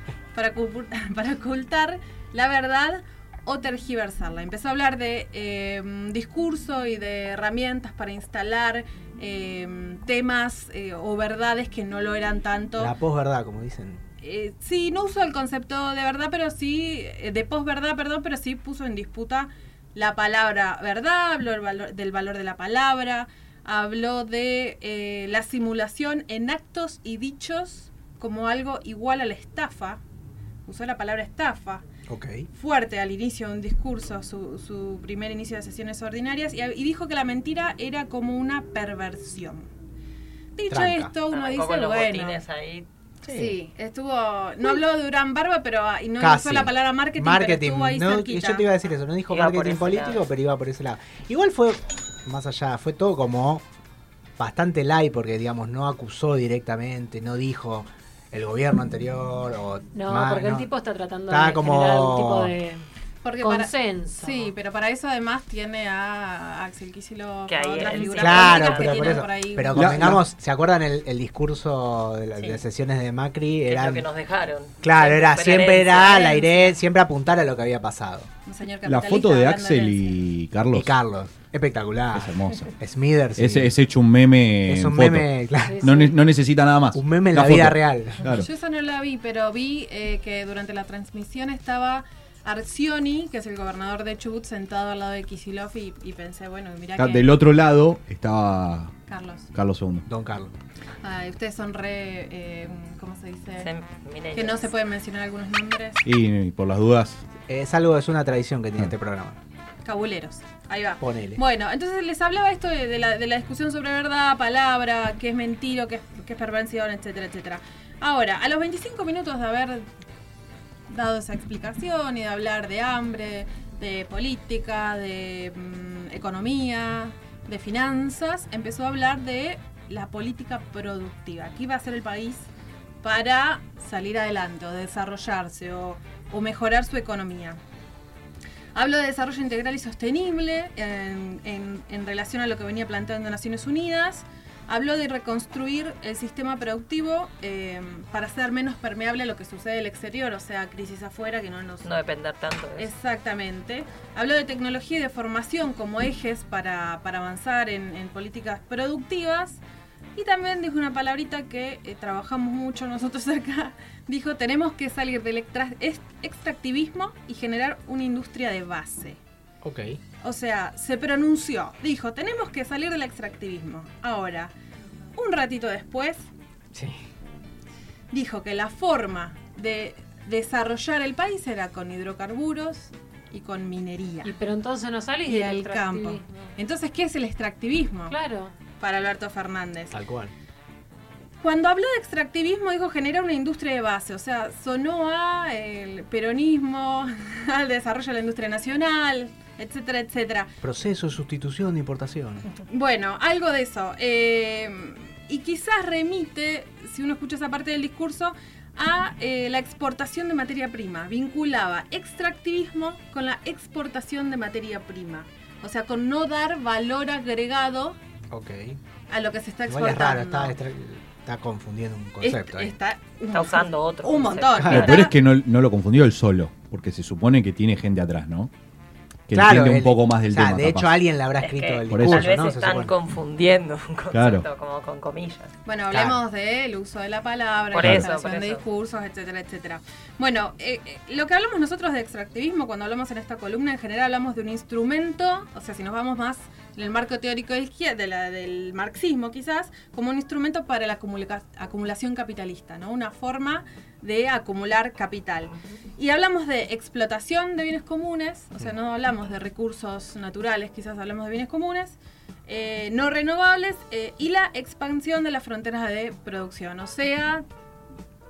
Para, ocu- para ocultar la verdad o tergiversarla. Empezó a hablar de eh, discurso y de herramientas para instalar eh, temas eh, o verdades que no lo eran tanto. La posverdad, como dicen. Eh, sí, no usó el concepto de verdad, pero sí, eh, de posverdad, perdón, pero sí puso en disputa la palabra verdad, habló del valor, del valor de la palabra, habló de eh, la simulación en actos y dichos como algo igual a la estafa, usó la palabra estafa, Ok. fuerte al inicio de un discurso, su, su primer inicio de sesiones ordinarias, y, y dijo que la mentira era como una perversión. Dicho Tranca. esto, uno Arrancó dice, con los bueno, botines ahí. Sí. estuvo. No habló de Durán Barba, pero ah, y no Casi. usó la palabra marketing, pero estuvo ahí no, cerquita. Yo te iba a decir eso, no dijo Iba por marketing ese político, lado. pero iba por ese lado. Igual fue, más allá, fue todo como bastante light, porque digamos, no acusó directamente, no dijo el gobierno anterior o... No, más, porque no. el tipo está tratando Está de como- generar un tipo de Porque para- consenso. sí, pero para eso además tiene a Axel Kicillof, Que ahí a otras él- figuras Claro, pero políticas que por tienen eso. por ahí. Pero La- convengamos, ¿se acuerdan el, el discurso de, las Sí. de sesiones de Macri? que es lo Eran, que nos dejaron. claro, era Fue siempre herencia. era al aire, siempre apuntar a lo que había pasado. un señor La capitalista foto de hablando Axel de y Carlos Y Carlos, espectacular. es hermosa. Smithers. sí. Es, es hecho un meme. Es en un foto. meme, claro, Sí, No, sí. ne- no necesita nada más. un meme en la, foto. vida real. Claro. Yo esa no la vi, pero vi eh, que durante la transmisión estaba Arcioni, que es el gobernador de Chubut, sentado al lado de Kisilov y, y pensé, bueno, Ah, mirá Acá, que... Del otro lado estaba Carlos. Carlos II. Don Carlos. Ay, ustedes son re... eh, ¿Cómo se dice? Sem- millennials. que no se pueden mencionar algunos nombres. Y, y por las dudas, Es algo, es una tradición que tiene Ah. este programa. Cabuleros. Ahí va. Ponele. Bueno, entonces les hablaba esto de, de la, de la discusión sobre verdad, palabra, qué es mentira, qué es, qué es perversión, etcétera, etcétera. Ahora, a los 25 minutos de haber dado esa explicación y de hablar de hambre, de política, de mm, economía, de finanzas, empezó a hablar de la política productiva. ¿Qué iba a hacer el país para salir adelante o desarrollarse o, o mejorar su economía? Hablo de desarrollo integral y sostenible en, en- en relación a lo que venía planteando Naciones Unidas. Habló de reconstruir el sistema productivo eh, para ser menos permeable a lo que sucede en el exterior, o sea, crisis afuera que no nos, No depender tanto de eso. Exactamente. Habló de tecnología y de formación como ejes para, para avanzar en, en políticas productivas. Y también dijo una palabrita que eh, trabajamos mucho nosotros acá. Dijo, tenemos que salir del extra- ex- extractivismo y generar una industria de base. Ok. O sea, se pronunció. Dijo, tenemos que salir del extractivismo. Ahora, un ratito después, Sí. dijo que la forma de desarrollar el país era con hidrocarburos y con minería Y, pero entonces no salís y del al campo. extractivismo. Entonces, ¿qué es el extractivismo Claro. para Alberto Fernández? Tal cual. Cuando habló de extractivismo dijo generar una industria de base, o sea, sonó a el peronismo, al desarrollo de la industria nacional, etcétera, etcétera. Proceso de sustitución de importación. Bueno, algo de eso. Eh, y quizás remite, si uno escucha esa parte del discurso, a eh, la exportación de materia prima. Vinculaba extractivismo con la exportación de materia prima. O sea, con no dar valor agregado Ok. a lo que se está Igual exportando. es raro, está, está, está confundiendo un Es- concepto. ahí. está, Está usando otro. Un concepto. montón. Lo Claro. peor es que no, no lo confundió él solo, porque se supone que tiene gente atrás, ¿no? Que entiende un él- poco más del o sea, tema. De capaz. hecho, alguien le habrá Es escrito que el Por eso. discurso, Tal vez ¿no? Se están supone. confundiendo un concepto Claro. como con comillas. Bueno, Claro. hablemos del uso de la palabra, Por la eso, instalación por de eso. discursos, etcétera, etcétera. Bueno, eh, eh, lo que hablamos nosotros de extractivismo cuando hablamos en esta columna, en general hablamos de un instrumento, o sea, si nos vamos más en el marco teórico de izquierda, de la- del marxismo quizás, como un instrumento para la acumula- acumulación capitalista, ¿no? Una forma de acumular capital. Y hablamos de explotación de bienes comunes, o sea, no hablamos de recursos naturales, quizás hablamos de bienes comunes, eh, no renovables eh, y la expansión de las fronteras de producción, o sea,